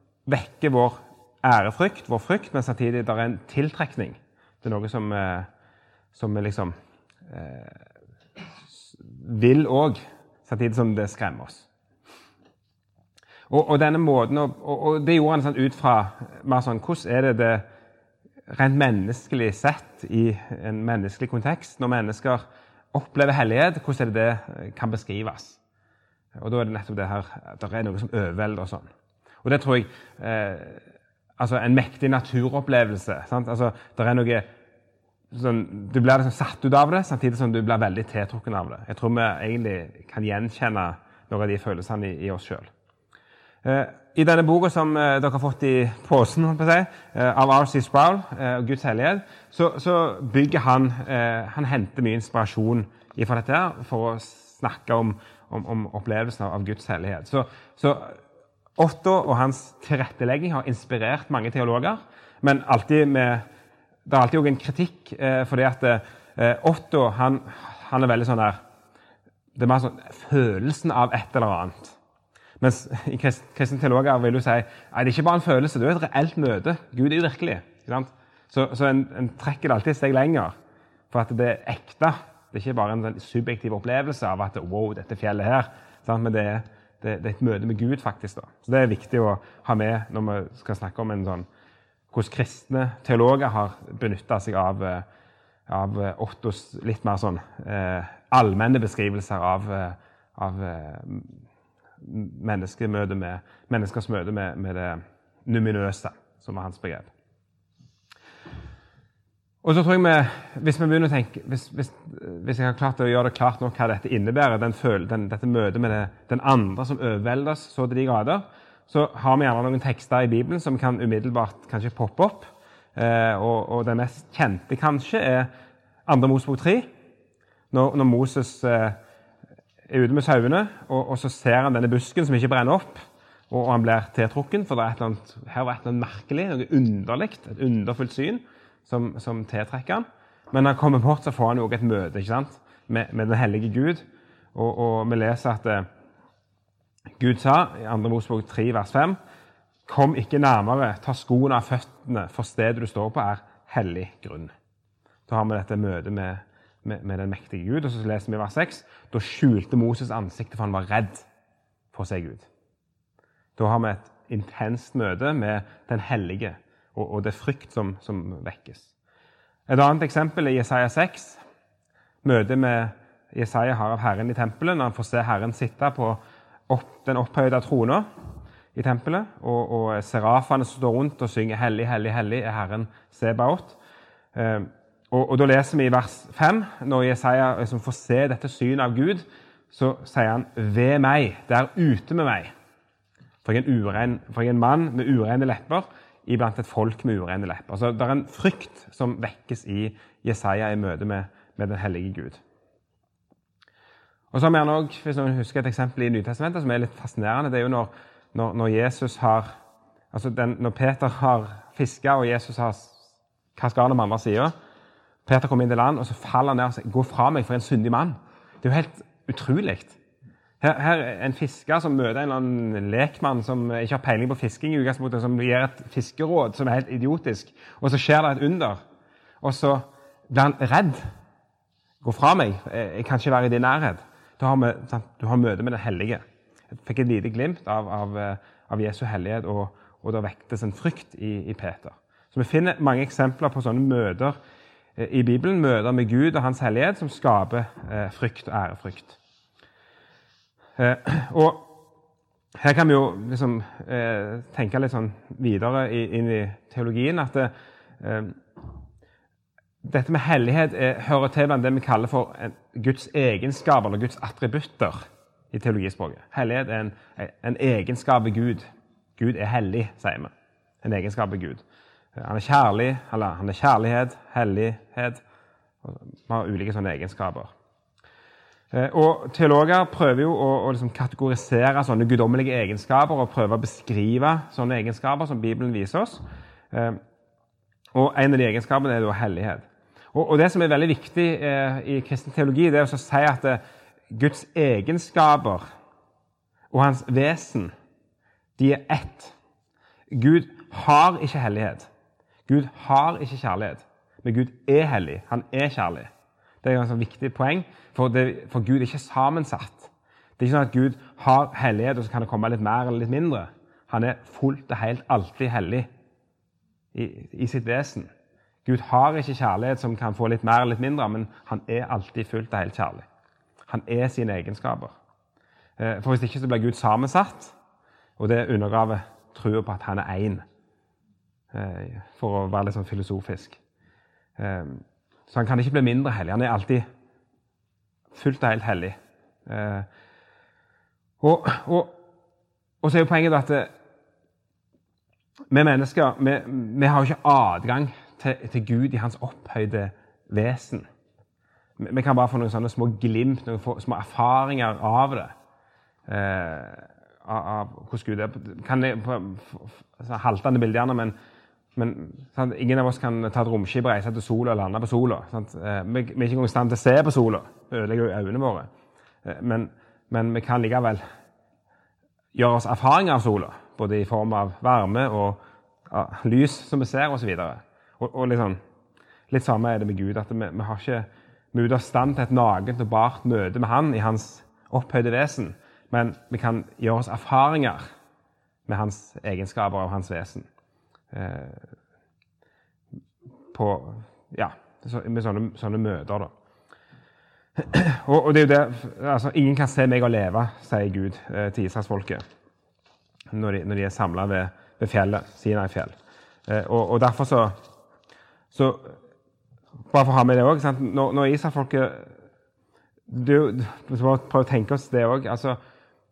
vekker vår ærefrykt, vår frykt, men samtidig det er en tiltrekning. Det er noe som, eh, som vi liksom eh, vil òg, samtidig som det skremmer oss. Og, og denne måten, og, og, det gjorde han sånn ut fra mer sånn, hvordan er det det rent menneskelig sett i en menneskelig kontekst, når mennesker opplever hellighet, hvordan er det det kan beskrives? Og da er det nettopp det her at det er noe som overvelder og sånn. Og det tror jeg eh, Altså en mektig naturopplevelse. Sant? Altså, det er noe sånn, Du blir liksom satt ut av det, samtidig som du blir veldig tiltrukken av det. Jeg tror vi egentlig kan gjenkjenne noen av de følelsene i, i oss sjøl. Eh, I denne boka som eh, dere har fått i posen eh, av R.C. Sproul, Guds hellighet, så, så, bygger han Han henter mye inspirasjon fra dette her for å snakke om, om, om opplevelsen av Guds hellighet. Så, så Otto og hans tilrettelegging har inspirert mange teologer, men med, det er alltid òg en kritikk, eh, fordi at Otto han, han, er veldig sånn der Det er mer sånn følelsen av et eller annet. Mens i kristne teologer vil du si nei, det er ikke bare en følelse, det er et reelt møte. Gud er jo virkelig. Så, så en, en, trekker det alltid et steg lenger for at det er ekte. Det er ikke bare en sånn subjektiv opplevelse av at wow, dette fjellet her. Sant? Men det er, det, det er, et møte med Gud, faktisk. da. Så Det er viktig å ha med når vi skal snakke om en sånn, hvordan kristne teologer har benytta seg av, eh, av, Ottos litt mer sånn eh, allmenne beskrivelser av, eh, av menneskemøte med, menneskers møte med, med, det numinøse, som var hans begrep. Og så tror jeg vi, Hvis vi begynner å tenke, hvis, hvis, hvis, jeg har klart å gjøre det klart nok hva dette innebærer, den føl, den, dette møtet med det, den andre som overveldes så til de grader, så har vi gjerne noen tekster i Bibelen som kan umiddelbart kanskje poppe opp. Eh, og, og, den mest kjente kanskje er 2. Mosebok 3, når, når Moses eh, er ute med sauene, og, og, så ser han denne busken som ikke brenner opp. Og, og han blir tiltrukken, for annet, her var et eller annet merkelig, noe underlig, et underfullt syn som, som tiltrekker han. Men når han kommer bort, så får han jo også et møte ikke sant? Med, med den hellige Gud. Og, og vi leser at eh, Gud sa i 2. Mosebok 3, vers 5.: Kom ikke nærmere, ta skoene av føttene, for stedet du står på, er hellig grunn. Da har vi dette møtet med med, med, den mektige Gud. Og så leser vi vers 6. Da skjulte Moses ansiktet, for han var redd for å se Gud. Da har vi et intenst møte med den hellige, og, og det frykt som, som, vekkes. Et annet eksempel er Jesaja 6. Møtet med Jesaja har av Herren i tempelet, når han får se Herren sitte på opp, den opphøyde trona i tempelet, og, og serafene som står rundt og synger 'Hellig, hellig, hellig er Herren Sebaot'. Eh, og, og, Da leser vi i vers 5, når Jesaja liksom får se dette synet av Gud, så sier han 'ved meg', det er ute med meg. For jeg er en, uren, for jeg er en mann med urene lepper iblant et folk med urene lepper. Så Det er en frykt som vekkes i Jesaja i møte med, med den hellige Gud. Og så har vi også, Hvis noen husker et eksempel i Nytestamentet som er litt fascinerende, det er jo når, når, når Jesus har altså den, Når Peter har fiska, og Jesus har hva skal han om andre sida, Peter kommer inn til land, og så faller han ned og sier 'Gå fra meg, for en syndig mann'. Det er jo helt utrolig. Her, her er en fisker som møter en eller annen lekmann som ikke har peiling på fisking, i som gir et fiskeråd som er helt idiotisk, og så skjer det et under. Og så blir han redd. 'Gå fra meg, jeg kan ikke være i din nærhet'. Da har vi, du har møte med den hellige. Jeg fikk et lite glimt av, av, av Jesu hellighet, og, og det vektes en frykt i, i Peter. Så Vi finner mange eksempler på sånne møter i Bibelen møter med Gud og Hans hellighet som skaper eh, frykt og ærefrykt. Eh, og her kan vi jo liksom tenke litt sånn videre inn i teologien at det, dette med hellighet er, hører til blant det vi kaller for Guds egenskaper eller Guds attributter i teologispråket. Hellighet er en, en egenskap ved Gud. Gud er hellig, sier vi. En egenskap ved Gud. Han er kjærlig, eller han er kjærlighet, hellighet. Vi har ulike sånne egenskaper. Eh, og Teologer prøver jo å, å liksom kategorisere sånne guddommelige egenskaper og prøve å beskrive sånne egenskaper som Bibelen viser oss. Eh, og En av de egenskapene er da hellighet. Og, og Det som er veldig viktig eh, i kristen teologi, det er å si at Guds egenskaper og hans vesen de er ett. Gud har ikke hellighet. Gud har ikke kjærlighet, Men Gud er hellig. Han er kjærlig. Det er et viktig poeng, for, det, for Gud er ikke sammensatt. Det er ikke sånn at Gud har hellighet, og så kan det komme litt mer eller litt mindre. Han er fullt og helt alltid hellig i, i sitt vesen. Gud har ikke kjærlighet som kan få litt mer eller litt mindre, men han er alltid fullt og helt kjærlig. Han er sine egenskaper. Eh, for Hvis ikke så blir Gud sammensatt, og det undergraver trua på at han er én, for å være litt sånn filosofisk. Eh, så han kan ikke bli mindre hellig. Han er alltid fullt og helt hellig. Og, og, og så er jo poenget at vi mennesker vi, vi har jo ikke adgang til, til, Gud i hans opphøyde vesen. Vi, kan bare få noen sånne små glimt, noen små erfaringer av det. Eh, av, av, hvordan Gud er. Kan jeg, på, altså, haltende bilde gjerne, men, men sant? ingen av oss kan ta et romskip reise til sola og lande på sola. Sant? vi, vi, er ikke engang i stand til å se på sola. Det ødelegger jo øynene våre. Eh, men, men, vi kan likevel gjøre oss erfaringer av sola både i form av varme og ja, lys som vi ser, osv. Og, og, og liksom, litt samme er det med Gud. at Vi, vi har ikke vi er stand til et nakent og bart møte med Han i Hans opphøyde vesen. Men vi kan gjøre oss erfaringer med Hans egenskaper og Hans vesen. Eh, på, ja, med sånne, sånne møter, da. Og, og, det er jo det, altså, Ingen kan se meg og leve, sier Gud eh, til Israelsfolket når når de er samla ved, ved, fjellet, Sinai-fjell. Eh, og, og, derfor så, så Bare for å ha med det òg Når, når må Prøv å tenke oss det òg. Altså,